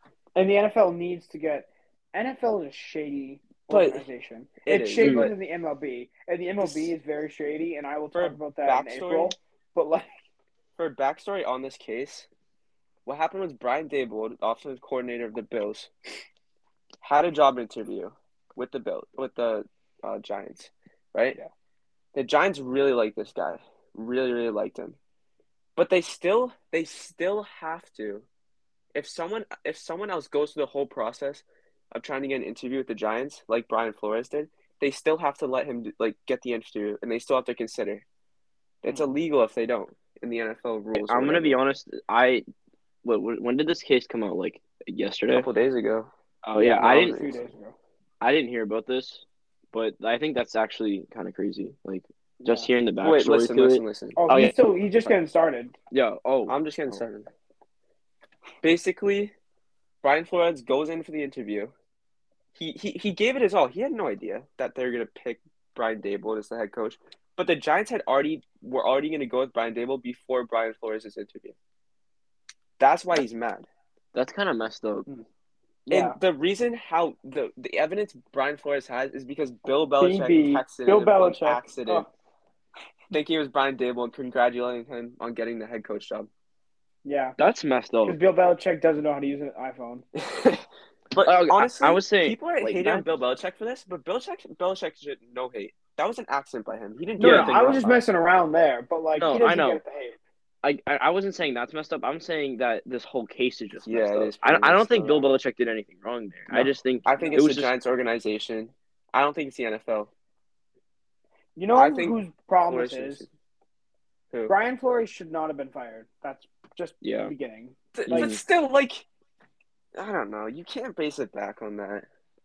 And the NFL needs to get NFL is a shady But organization. it it's is, shadier but- than the MLB, and the MLB is very shady. And I will For talk about that in backstory- April. But like, For backstory on this case, what happened was Brian Dable, the offensive coordinator of the Bills, had a job interview with the Bill with the uh, Giants, right? Yeah. The Giants really liked this guy, really really liked him, But they still they still have to. If someone if someone else goes through the whole process of trying to get an interview with the Giants, like Brian Flores did, they still have to let him like get the interview, and they still have to consider. It's illegal if they don't in the NFL rules. Hmm. I'm gonna be honest. I what, what- when did this case come out? Like a yesterday? couple days ago. Oh yeah, I no, A didn't. few days ago. I didn't hear about this, but I think that's actually kind of crazy. Like just Yeah. hearing the backstory Wait, listen, to listen, it. listen. Oh, Oh, he's yeah. still he's just getting started. Yeah. Oh, I'm just getting started. Basically, Brian Flores goes in for the interview. He he, he gave it his all. He had no idea that they were gonna pick Brian Dable as the head coach. But the Giants had already were already gonna go with Brian Dable before Brian Flores' interview. That's why he's mad. that's kind of messed up. Yeah. And the reason how the the evidence Brian Flores has is because Bill Belichick BB, texted Bill him on Belichick. accident, Oh, thinking it was Brian Dable and congratulating him on getting the head coach job. yeah. That's messed up. Because Bill Belichick doesn't know how to use an iPhone. but Oh, I- honestly, I was saying, people are like, hating on that- Bill Belichick for this, but Belichick Belichick should no hate. That was an accident by him. He didn't do No, Yeah, no, anything. I was wrong. just messing around there, but like No, he doesn't I know. get the hate. I, I I wasn't saying that's messed up. I'm saying that this whole case is just Yeah, messed it up. is I, pretty I don't messed think up. Bill Belichick did anything wrong there. I No. just think I think It it's the was just- Giants organization. I don't think it's the NFL. You know I who- think whose problem Flores this is? Who? Brian Flores should not have been fired. That's just yeah. the beginning. Th- like- but still, like, I don't know. You can't base it back on that.